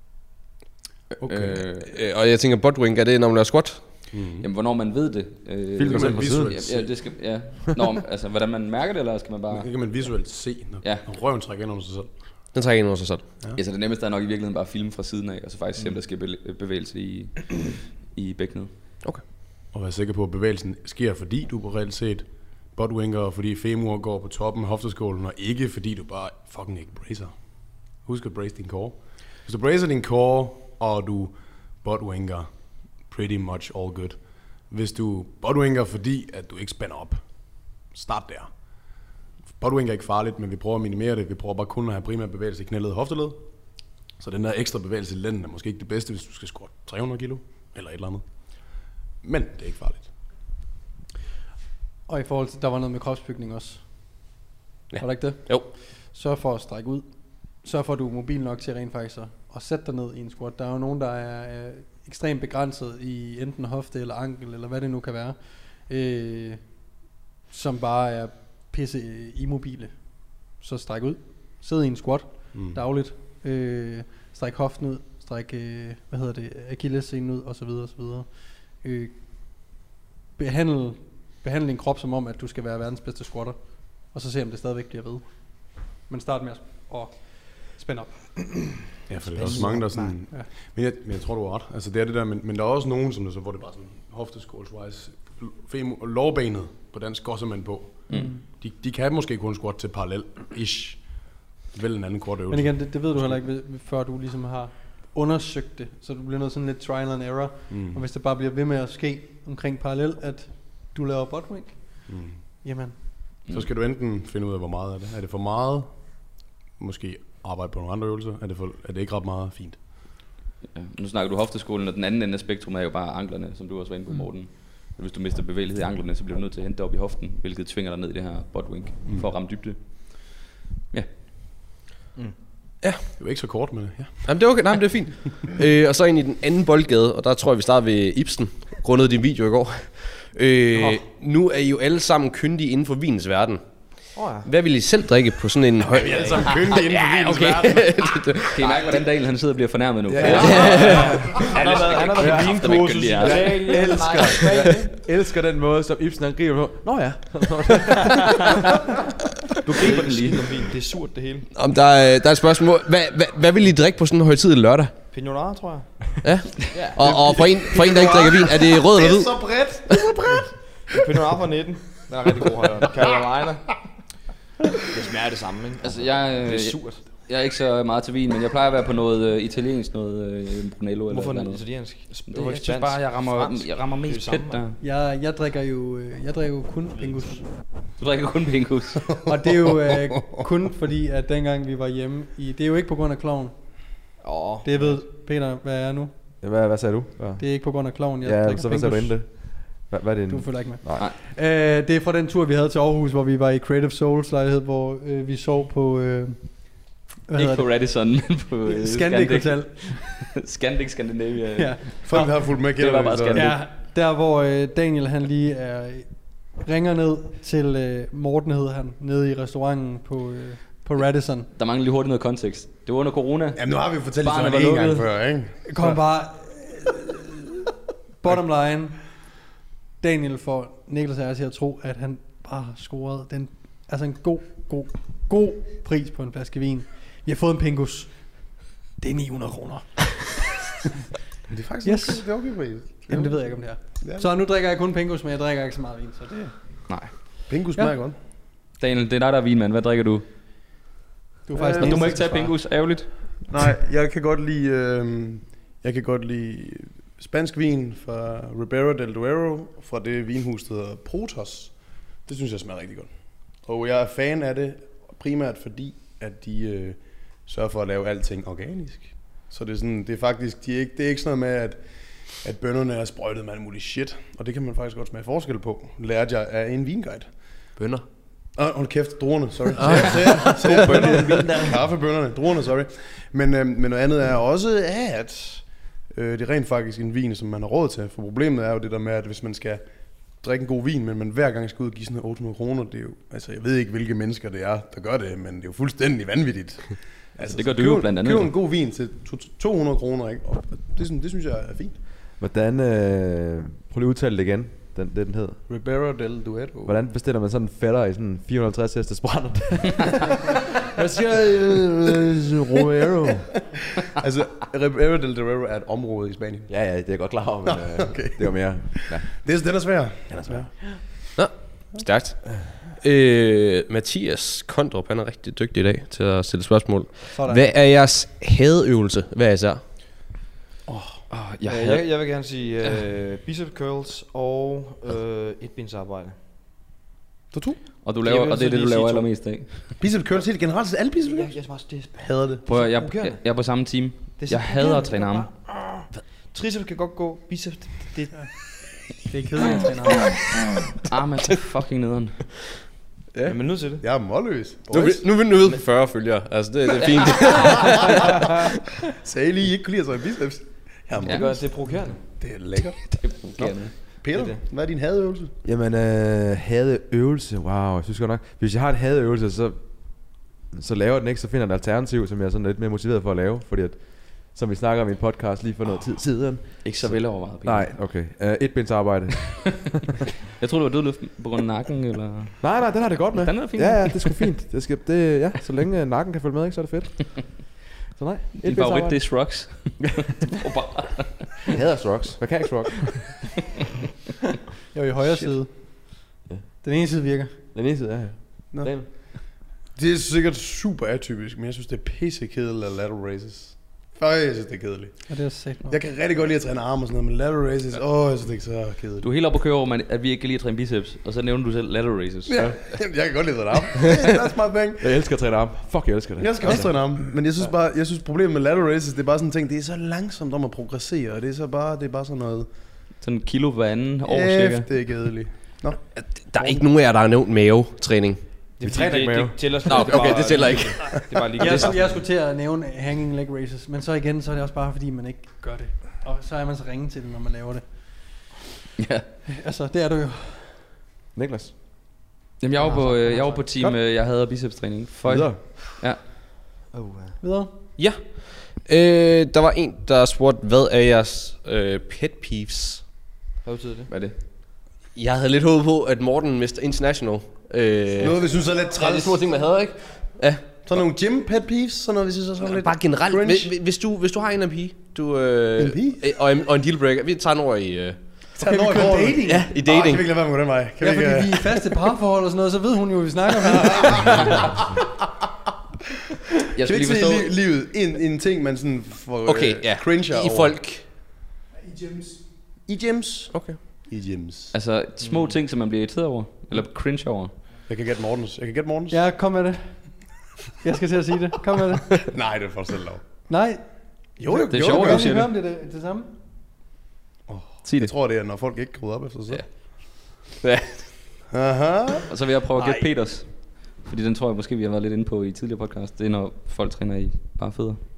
Okay. Øh, Øh, og jeg tænker, buttwink, er det, når man laver squat? jamen, hvornår man ved det? Øh, Filmer selv på siden. ja, ja, det skal, ja. Nå, men, altså, hvordan man mærker det, eller skal man bare... Det kan man visuelt se, når Ja. ja. røven trækker ind under sig selv. Den trækker ind under sig selv. Ja, så det nemmeste er nok i virkeligheden bare at filme fra siden af, og så faktisk se, om der sker bevæ- bevægelse i, i bækkenet. Og være sikker på, at bevægelsen sker, fordi du på reelt set botwinker, og fordi femur går på toppen af hofteskålen, og ikke fordi du bare fucking ikke bracer. Husk at brace din core. Hvis du bracer din core, og du botwinker, pretty much all good. Hvis du botwinker, fordi at du ikke spænder op, start der. Botwinker er ikke farligt, men vi prøver at minimere det. Vi prøver bare kun at have primær bevægelse i knælet og hofteled. Så den der ekstra bevægelse i lænden er måske ikke det bedste, hvis du skal squat 300 kilo eller et eller andet. Men det er ikke farligt. Og i forhold til, der var noget med kropsbygning også. Ja. Ja. Var det ikke det? Jo. Sørg for at strække ud. Sørg for, at du er mobil nok til rent faktisk at, at sætte dig ned i en squat. Der er jo nogen, der er øh, ekstremt begrænset i enten hofte eller ankel, eller hvad det nu kan være. Øh, som bare er pisse øh, immobile. Så stræk ud. Sid i en squat Mm. dagligt. Øh, stræk hoften ud, stræk, øh, hvad hedder det, akillessenen ud, osv. osv. Øh, behandle, behandle din krop som om, at du skal være verdens bedste squatter, og så se, om det stadigvæk bliver ved. Men start med at sp- at spænde op. Ja, for der er også mange, der er sådan... Ja. Men jeg, men jeg tror, du har ret. Altså, det er det der, men, men der er også nogen, som der så, hvor det bare sådan hofteskålsvejs, femur, og lårbenet på dansk går simpelthen på. Mm. De, de kan måske kun squat til parallel, ish. Vel en anden kort Men øvelse. igen, det, det ved du heller ikke, ved- før du ligesom har undersøgt det, så du bliver nødt til sådan lidt trial and error, Mm. og hvis det bare bliver ved med at ske omkring parallel, at du laver buttwink, Mm. jamen, Så skal du enten finde ud af, hvor meget er det. Er det for meget? Måske arbejde på nogle andre øvelser. Er det, for, er det ikke ret meget? Fint. Ja. Nu snakker du hofteskolen, og den anden ende af spektrum er jo bare anklerne, som du også var inde på, Mm. Morten. Mm. Hvis du mister bevægelighed i anklerne, så bliver du nødt til at hente det op i hoften, hvilket tvinger dig ned i det her buttwink Mm. mm. for at ramme dybde. Det var ikke så kort, men ja. Jamen, det er okay. Nej, men det er fint. øh, og så ind i den anden boldgade, og der tror jeg, vi starter ved Ibsen. Grundet din video i går. Øh, oh. Nu er I jo alle sammen kyndige inden for vins verden. Åh oh, ja. Hvad vil I selv drikke på sådan en høj... alle sammen kyndige inden for vinens okay. verden. Kan I mærke, hvordan Daniel han sidder og bliver fornærmet nu? Ja, Han har været, han har været Kræfter, man kan lide jer. Jeg elsker, jeg elsker den måde, som Ibsen han griber på. Nå ja. Du griber den lige. Om vin. Det er surt det hele. Om der, er, der er et spørgsmål. Hvad, hvad, hvad vil I drikke på sådan en højtidlig lørdag? Pinot Noir, tror jeg. Ja. Og, og for, en, for en, der ikke drikker vin, er det rød eller hvid? bredt. Pinot Noir fra 19. Den er rigtig god højere. Carolina. Det smager det samme, ikke? Altså, jeg, øh, det er jeg, surt. jeg er ikke så meget til vin, men jeg plejer at være på noget øh, italiensk, noget øh, Brunello eller Hvorfor et er eller den andet. italiensk? Det Det, jeg synes bare, jeg rammer, jeg rammer mest pæt der. jeg, jeg drikker jo, øh, jeg drikker jo kun Bingus. Du drikker kun pinkus. Og det er jo øh, kun fordi, at dengang vi var hjemme i... Det er jo ikke på grund af kloven. Åh, Det ved Peter, hvad jeg er nu. Ja, hvad, hvad sagde du? Ja, Det er ikke på grund af kloven, jeg ja drikker så hvad sagde du Bingus. inden det? Hvad, hvad er Du det inden? følger ikke med. Nej. Øh, det er fra den tur, vi havde til Aarhus, hvor vi var i Creative Souls lejlighed, hvor øh, vi sov på... Øh, hvad Ikke hedder på det? Radisson, men på øh, Scandic Hotel. Scandic Scandinavia. Ja. Folk har fulgt med Det var bare skat. Ja, der hvor øh, Daniel han lige er, ringer ned til øh, Morten hed han, nede i restauranten på, øh, på Radisson. Der mangler lige hurtigt noget kontekst. Det var under corona. Jamen, nu har vi fortalt Barnet historien var en gang lukket. før, ikke? Kom bare... øh, bottom line. Daniel får Niklas og jeg til at tro, at han bare har scoret den, altså en god, god, god pris på en flaske vin. Vi har fået en pingus. Det er 900 kroner. Det er faktisk Yes. det er okay pris. Jamen det ved jeg ikke, om det Ja. er. Så nu drikker jeg kun pingus, men jeg drikker ikke så meget vin, så det... Pingu Ja. smager godt. Daniel, det er dig, der er vinmand. Hvad drikker du? Du er faktisk Øh, den Du må eneste, ikke tage der svarer. pinkus. Ærgerligt. Nej, jeg kan godt lide... Øh, jeg kan godt lide spansk vin fra Ribera del Duero, fra det vinhus, der hedder Protos. Det synes jeg smager rigtig godt. Og jeg er fan af det, primært fordi, at de øh, sørger for at lave alting organisk. Så det er, sådan, det er faktisk de er ikke, det er ikke sådan noget med, at, at bønderne er sprøjtet med alt muligt shit. Og det kan man faktisk godt smage forskel på, lærte jeg af en vinguide. Bønder. Åh, Ah, hold kæft, druerne, sorry. Ah. Så, så, så, bønderne, kaffebønderne, druerne, sorry. Men, øh, men noget andet er også, at øh, det er rent faktisk en vin, som man har råd til. For problemet er jo det der med, at hvis man skal drikke en god vin, men man hver gang skal ud og give sådan 800 kroner, det er jo, altså jeg ved ikke, hvilke mennesker det er, der gør det, men det er jo fuldstændig vanvittigt. Altså, Det gør så du jo køb- blandt andet, Køb jo. en god vin til to- to- 200 kroner, ikke? Og det, synes- det synes jeg er fint. Hvordan, øh, prøv lige at udtale det igen, den, det den hed. Ribera del Duero. Hvordan bestiller man sådan en fætter i sådan en 450 hestes brænder? Hvad siger øh, Romero? altså, Romero del Duero er et område i Spanien. ja, ja, det er jeg godt klar over, men øh, okay. det var mere. Ja. Det er, den er svær. Den er svær. Stærkt. Øh, Mathias Kondrup, han er rigtig dygtig i dag til at stille spørgsmål. Sådan. Hvad er jeres hadeøvelse? Hvad er især? Oh, Jeg, jeg, jeg, havde, jeg vil gerne sige øh, bicep curls og øh, et arbejde. Du to. og, du Jeg laver, vil og det er det, lige du sige laver to. allermest af. Bicep curls helt generelt. Alle bicep curls. jeg, jeg, det, hader det. Prøv at, jeg, Provokerende. jeg, jeg er på samme team. det Jeg hader at træne arme. Tricep kan godt gå, bicep, det, det, Det er kedeligt, jeg træner. Arme er så fucking nederen. ja. man er nødt til det. Jeg er målløs. Nu, er vi- nu er vi nede på 40 følgere. Altså, det, det er fint. Sagde I lige, I ikke kunne lide at træne biceps. Ja, Ja. Det, gør, det er provokerende. det er lækkert. Det er provokerende. Det Peter, er hvad er din hadeøvelse? Jamen, øh, hadeøvelse. Wow, jeg synes godt nok. Hvis jeg har et hadeøvelse, så, så laver jeg den ikke, så finder jeg et alternativ, som jeg er sådan lidt mere motiveret for at lave. Fordi at, som vi snakker om i en podcast lige for noget tid siden. Ikke så velovervejet, Peter. Nej, okay. Uh, et binds arbejde. Jeg tror, det var dødløften på grund af nakken, eller... nej, nej, den har det godt med. Den er da fint. Ja, ja, det er sgu fint. Det skal, det, ja, så længe øh, nakken kan følge med, ikke, så er det fedt. Så nej, et Din binds favorit, arbejde. det er Shrugs. Og bare- Jeg hader Shrugs. Jeg kan ikke Shrugs. Jeg er i højre Shit. side. Ja. Den ene side virker. Den ene side er her. Nå. Daniel. Det er sikkert super atypisk, men jeg synes, det er pisse kedeligt at lateral races. Før jeg synes, det er kedeligt. Og det er sagt Jeg kan rigtig godt lide at træne arme og sådan noget, men lateral races, åh, jeg synes, det er så kedeligt. Du er helt oppe at køre over, man- at vi ikke kan lide at træne biceps, og så nævner du selv lateral raises. Ja, jeg kan godt lide at træne arme. That's my thing. Jeg elsker at træne arm. Fuck, jeg elsker det. Jeg skal også træne arme, men jeg synes bare, jeg synes problemet med lateral races, det er bare sådan en ting, det er så langsomt om at progressere, og det er så bare, det er bare sådan noget, Sådan en kilo hver anden år, F, cirka. det er kedeligt. Der er ikke nogen af jer, der har nævnt mavetræning. fordi, træner ikke det, mave. det tæller Nå, sådan okay, det tæller ikke. Det var lige Jeg, jeg skulle til at nævne hanging leg raises, men så igen, så er det også bare fordi, man ikke gør det. Og så er man så ringe til det, når man laver det. Ja. Altså, det er du jo. Niklas. Jamen, jeg var på, øh, jeg var på team, øh, jeg havde biceps-træning. Føj. Videre. Videre. Ja. Øh, der var en, der spurgte, hvad er jeres øh, pet peeves? Hvad betyder det? Hvad er det? Jeg havde lidt håbet på, at Morten Mr. International. Øh, Noget, vi synes er lidt Ja, det er træls. små ting, man hader, ikke? Ja. Sådan nogle gym pet peeves, sådan noget, vi synes er sådan lidt... Bare generelt, cringe. hvis, hvis, du, hvis du har en af en pige, du, øh, En pige? øh, Og, en, og en dealbreaker, vi tager den over i, øh, Tag den over i håret. ja, i Ah, kan dating. vi ikke lade være med den vej? Kan Ja, vi ikke... fordi vi er i øh, faste parforhold og sådan noget, så ved hun jo, hvad vi snakker om. det. Jeg øh, Kan skal vi lige ikke se forstå... li- livet en, en ting, man sådan får øh, Okay, ja. cringer I over? folk. I gyms. I gyms. Okay. I gyms. Altså, små ting, som man bliver irriteret over. Eller cringe over. Jeg kan gætte Mortens. Jeg kan gætte Mortens. Ja, kom med det. Jeg skal til at sige det. Kom med det. Nej, det får du selv lov. Nej, Jo, jo, Det er jo, sjovt, jo. jo. jeg siger høre, om det er det, det samme. Sig Jeg det. tror, det er, når folk ikke rydder op efter sig selv. Ja. Aha. Og så vil jeg prøve at gætte Peters. Fordi den tror jeg måske, vi har været lidt inde på i tidligere podcast. Det er, når folk træner i bare fødder.